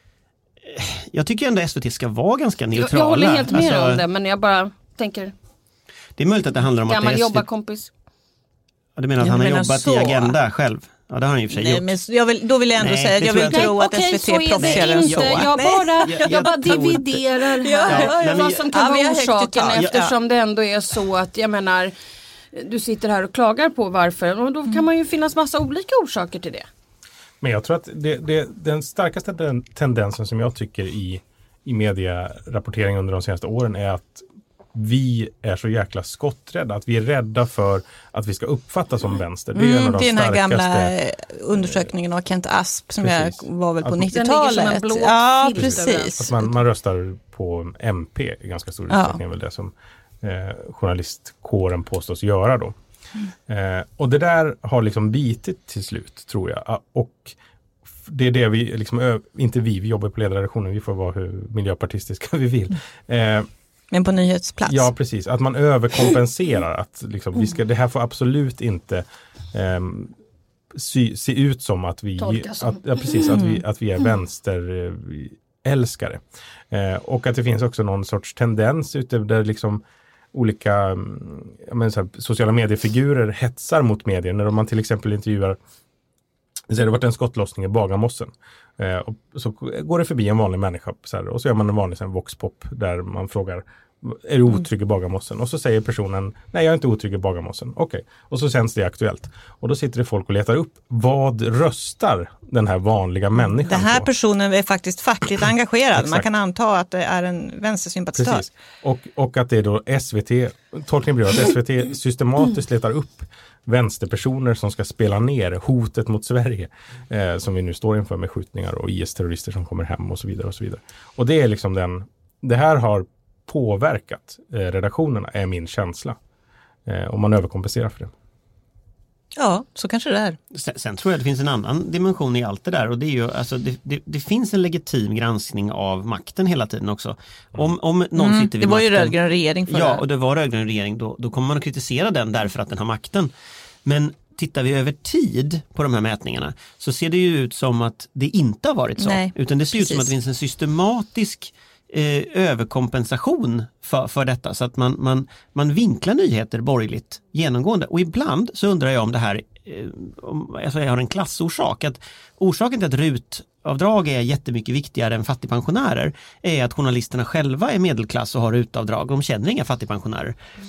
Jag tycker ändå SVT ska vara ganska Jag, neutrala. jag håller helt med Alltså, om det men jag bara tänker Det är möjligt att det handlar om att det är SVT. jobbarkompis. Ja, du menar att Jag han har menar jobbat så. i Agenda själv? Ja det har han och för sig Nej, gjort. men jag vill, då vill jag ändå Nej, säga att jag vill tro att okej, SVT är är proffsigare än så. Jag bara, Jag- jag, bara dividerar här. Ja, ja, nej, men vad jag- som kan vara orsaken eftersom det ändå är så att jag menar du sitter här och klagar på varför och då kan man ju finnas massa olika orsaker till det. Men jag tror att det, det, den starkaste den tendensen som jag tycker i, i medierapportering under de senaste åren är att vi är så jäkla skotträdda. Att vi är rädda för att vi ska uppfattas som vänster. Det är ju en av Mm, de det är den här gamla eh, undersökningen av Kent Asp som Precis. jag var väl på Att- Den ligger som en 90-talet. blå Ja, precis. Att man, man röstar på MP i ganska stor Ja. utsträckning är väl det som eh, journalistkåren påstås göra då. Eh, och det där har liksom bitit till slut tror jag. Ah, Och det är det vi, liksom, inte vi, vi jobbar på ledarredaktionen, vi får vara hur miljöpartistiska vi vill. Eh, Men på nyhetsplats. Ja, precis. Att man överkompenserar. att liksom, vi ska, det här får absolut inte ehm, sy, se ut som att vi, att, ja, precis, att vi, att vi är vänsterälskare. Eh, och att det finns också någon sorts tendens ute där liksom olika mm, men så här, sociala mediefigurer hetsar mot medier. När man till exempel intervjuar det har varit en skottlossning i Bagarmossen. Eh, och så går det förbi en vanlig människa så här, och så gör man en vanlig voxpop där man frågar är du otrygg i Bagarmossen? Och så säger personen nej jag är inte otrygg i Bagarmossen. Okej, och så sänds det Aktuellt. Och då sitter det folk och letar upp vad röstar den här vanliga människan Den här på? personen är faktiskt fackligt engagerad. Man kan anta att det är en vänstersympatisör. Precis. Och, och att det är då SVT, tolkningen blir att SVT systematiskt letar upp vänsterpersoner som ska spela ner hotet mot Sverige eh, som vi nu står inför med skjutningar och IS-terrorister som kommer hem och så vidare. Och så vidare. Och det är liksom den, det här har påverkat eh, redaktionerna är min känsla. Eh, och man överkompenserar för det. Ja, så kanske det är. Sen, sen tror jag det finns en annan dimension i allt det där och det är ju alltså det, det, det finns en legitim granskning av makten hela tiden också. Om, om någon Mm, sitter det vid var ju makten, rödgrön regering förra. Ja, och det var rödgrön regering, då, då kommer man att kritisera den därför att den har makten. Men tittar vi över tid på de här mätningarna så ser det ju ut som att det inte har varit så. Nej, utan det ser ut som att precis. det finns en systematisk eh, överkompensation för, för detta. Så att man, man, man vinklar nyheter borgerligt genomgående. Och ibland så undrar jag om det här eh, om, alltså jag har en klassorsak. Att orsaken till att RUT avdrag är jättemycket viktigare än fattigpensionärer är att journalisterna själva är medelklass och har rutavdrag. De känner inga fattigpensionärer.